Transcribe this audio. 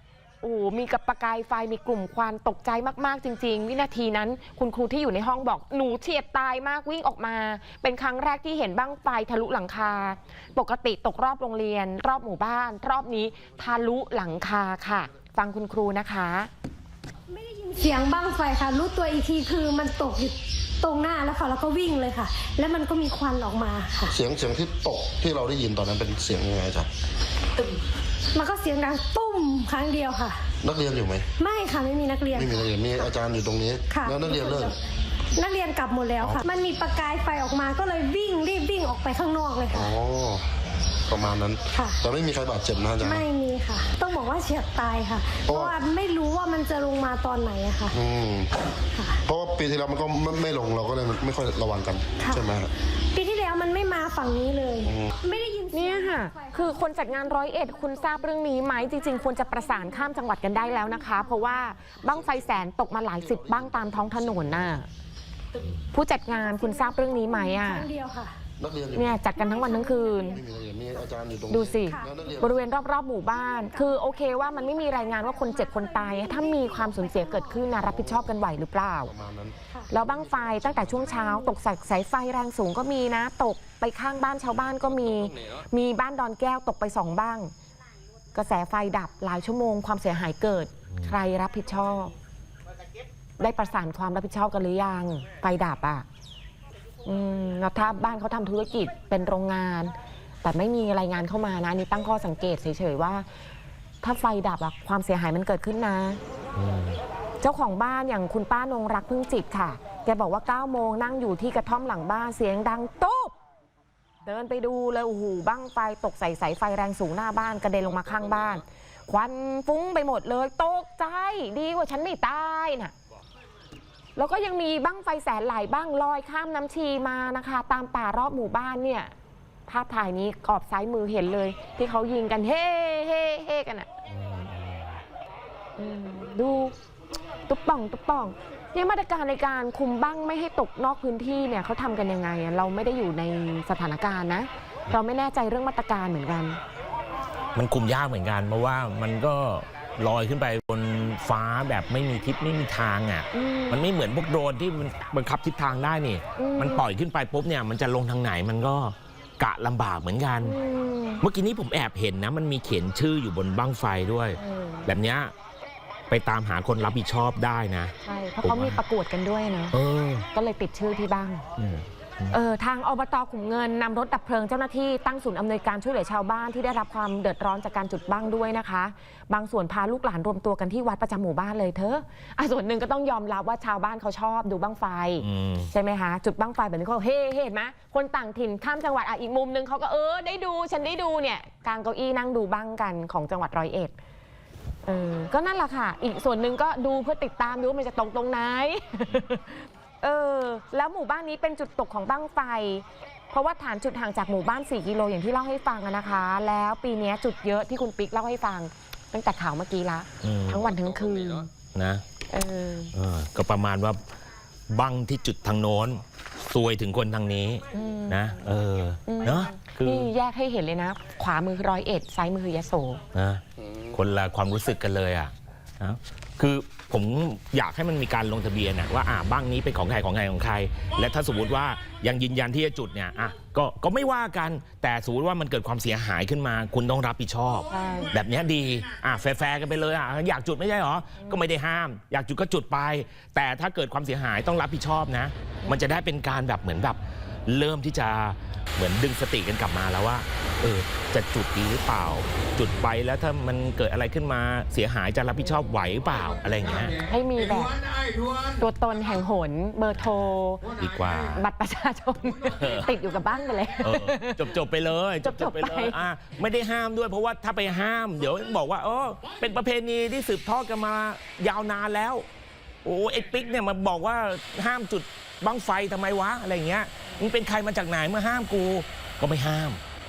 โอ้มีกับประกายไฟมีกลุ่มควันตกใจมากๆ จริง ๆ วินาทีนั้น คุณครูที่อยู่ในห้องบอกหนูเฉียดตายมากวิ่งออกมา เป็นครั้งแรกที่เห็นบ้างไฟทะลุหลังคา ปกติตกรอบโรงเรียน รอบหมู่บ้าน รอบนี้ทะลุหลังคาค่ะ ฟังคุณครูนะคะ เสียงบ้างไฟค่ะ รู้ตัวอีกทีคือมันตกอยู่ตรงหน้าแล้วค่ะแล้วก็วิ่งเลยค่ะ แล้วมันก็มีควันออกมาค่ะ เสียงเสียงที่ตกที่เราได้ยินตอนนั้นเป็นเสียงยังไงจ๊ะมันก็เสียงดังตุ้มครั้งเดียวค่ะ นักเรียนอยู่ไหมไม่ค่ะไม่มีนักเรียนไม่มีนักเรียนมีอาจารย์อยู่ตรงนี้ค่ะแล้วนักเรียนเลิกนักเรียนกลับหมดแล้วค่ะ มันมีประกายไฟออกมาก็เลยวิ่งรีบวิ่งออกไปข้างนอกเลยอ๋ค่ะอ ประมาณนั้นค่ะ แต่ไม่มีใครบาดเจ็บนะอาจารย์ ไม่มีค่ะ ต้องบอกว่าเฉียดตายค่ะ เพเพราะราะว่า ว่าไม่รู้ว่ามันจะลงมาตอนไหนอะค่ะ อืมค่ะ เพราะว่าปีที่แล้วมันก็ไม่ไม่ลงเราก็เลยไม่ค่อยระวังกันค่ะ ใช่ไหมฮะ ปีที่แล้วมันไม่มาฝั่งนี้เลยอืมไม่ได้ยินเสีเนี่ยงค่ะ คือคนจัดงานร้อยเอ็ดคุณทราบเรื่องนี้ไหมจริง ๆ ควรจะประสานข้ามจังหวัดกันได้แล้วนะคะ เพราะว่าบ้างไฟแสนตกมาหลายสิบบ้างตามท้องถนนน่ะผู้จัดงานคุณทราบเรื่องนี้ไหมคอะรั้งเดียวค่ะ นักเรียนอยู่เนี่ยจัดกันทั้งวันทั้งคืน ไม่มีนักเรียนมีอาจารย์อยู่ตรงนี้ดูสิ แล้วนักเรียนบริเวณรอบๆหมู่บ้าน คือโอเคว่ามันไม่มีรายงานว่าคนเจ็บคนตาย ถ้ามีความสูญเสียเกิดขึ้นนะรับผิดชอบกันไหวหรือเปล่า ประมาณนั้น แล้วบ้างไฟตั้งแต่ช่วงเช้า ตกสายสายไฟแรงสูงก็มีนะ ตกไปข้างบ้านชาวบ้านก็มี มีบ้านดอนแก้วตกไปสองบ้าง กระแสไฟดับหลายชั่วโมงความเสียหายเกิด ใครรับผิดชอบ ได้ประสานความรับผิดชอบกันหรือยัง ไฟดับอะ อืมแล้วถ้าบ้านเขาทำธุรกิจเป็นโรงงาน แต่ไม่มีรายงานเข้ามานะอันนี่ตั้งข้อสังเกตเฉยๆว่า ถ้าไฟดับอะความเสียหายมันเกิดขึ้นนะเจ้าของบ้านอย่างคุณป้านงรักพึ่งจิตค่ะ แกบอกว่า9โมงนั่งอยู่ที่กระท่อมหลังบ้านเสียงดังตุ๊บ เดินไปดูเลยโอ้โหบ้งไฟตกใส่สายไฟแรงสูงหน้าบ้านกระเด็นลงมาข้างบ้าน ควันฟุ้งไปหมดเลย ตกใจ ดีกว่าฉันไม่ตายน่ะ แล้วก็ยังมีบ้างไฟแสนหลายบ้างลอยข้ามน้ำชีมานะคะ ตามป่ารอบหมู่บ้านเนี่ยภาพถ่ายนี้กรอบซ้ายมือเห็นเลย ที่เขายิงกันเฮ้เฮ้เฮ้กันอะอืมดูตุ๊บป่องตุ๊บป่องเนี่ยมาตรการในการคุมบ้างไม่ให้ตกนอกพื้นที่เนี่ยเขาทำกันยังไงอะเราไม่ได้อยู่ในสถานการณ์นะ เราไม่แน่ใจเรื่องมาตรการเหมือนกัน มันคุมยากเหมือนกันเพราะว่ามันก็ ลอยขึ้นไปบนฟ้าแบบไม่มีทิศไม่มีทางอะ อืม มันไม่เหมือนพวกโดรนที่มันบังคับทิศทางได้นี่ อืม มันปล่อยขึ้นไปปุ๊บเนี่ยมันจะลงทางไหนมันก็กะลำบากเหมือนกัน อืมเมื่อกี้นี้ผมแอบเห็นนะ มันมีเขียนชื่ออยู่บนบั้งไฟด้วย เออแบบเนี้ยไปตามหาคนรับผิดชอบได้นะ ใช่ เพราะเขามีประกวดกันด้วยนะ เออก็เลยติดชื่อที่บ้าง อืม เออทางอบตขุมเงินนำรถดับเพลิงเจ้าหน้าที่ตั้งศูนย์อำนวยการช่วยเหลือชาวบ้านที่ได้รับความเดือดร้อนจากการจุดบั้งด้วยนะคะ บางส่วนพาลูกหลานรวมตัวกันที่วัดประจำหมู่บ้านเลยเถอะอะส่วนหนึ่งก็ต้องยอมรับว่าชาวบ้านเขาชอบดูบั้งไฟ อืม ใช่ไหมคะจุดบั้งไฟแบบนี้เขาเฮ้เห็นไหมคนต่างถิ่นข้ามจังหวัดอะอีกมุมนึงเขาก็เออได้ดูฉันได้ดูเนี่ยกลางเก้าอี้นั่งดูบั้งกันของจังหวัดร้อยเอ็ดเออก็นั่นแหละค่ะ อีกส่วนหนึ่งก็ดูเพื่อติดตามดูว่ามันจะตรงตรงไหน เออ แล้วหมู่บ้านนี้เป็นจุดตกของบั้งไฟ เพราะว่าฐานจุดห่างจากหมู่บ้าน 4 กิโลอย่างที่เล่าให้ฟังอะนะคะ แล้วปีเนี้ยจุดเยอะที่คุณปิ๊กเล่าให้ฟัง ตั้งแต่ข่าวเมื่อกี้ละ อืม ทั้งวันทั้งคืนนะเออเออก็ประมาณว่าบังที่จุดทางโน้นซวยถึงคนทางนี้อืมนะ เอออืมเนาะคือนี่แยกให้เห็นเลยนะ ขวามือร้อยเอ็ดซ้ายมือยโส นะคนละความรู้สึกกันเลยอะนะ คือผมอยากให้มันมีการลงทะเบียนนะว่าอ่าบ้างนี้เป็นของใครของใครของใคร และถ้าสมมติว่ายังยืนยันที่จะจุดเนี่ยอะก็ก็ไม่ว่ากันแต่สมมติว่ามันเกิดความเสียหายขึ้นมา คุณต้องรับผิดชอบ ใช่ แบบเนี้ยดีอะแฟร์ๆกันไปเลยอะอยากจุดไม่ใช่เหรอ ก็ไม่ได้ห้าม อยากจุดก็จุดไป แต่ถ้าเกิดความเสียหายต้องรับผิดชอบนะ มันจะได้เป็นการแบบเหมือนแบบ เริ่มที่จะเหมือนดึงสติกันกลับมาแล้วว่าเออจะจุดดีหรือเปล่า จุดไปแล้วถ้ามันเกิดอะไรขึ้นมาเสียหายจะรับผิดชอบไหวหรือเปล่าอะไรอย่างเงี้ยให้มีแบบตัวตนแห่งหนเบอร์โทรดีกว่า บัตรประชาชน ติดอยู่กับบ้านไปเลยเออจบจบๆไปเลยจบๆไปเลไปยอะไม่ได้ห้ามด้วยเพราะว่าถ้าไปห้าม เดี๋ยวบอกว่าเออเป็นประเพณีที่สืบทอดกันมายาวนานแล้วโอ้ไอ้ปิ๊กเนี่ยมาบอกว่าห้ามจุดบังไฟทำไมวะอะไรอย่างเงี้ย มึงเป็นใครมาจากไหนเมื่อห้ามกู ก็ไม่ห้าม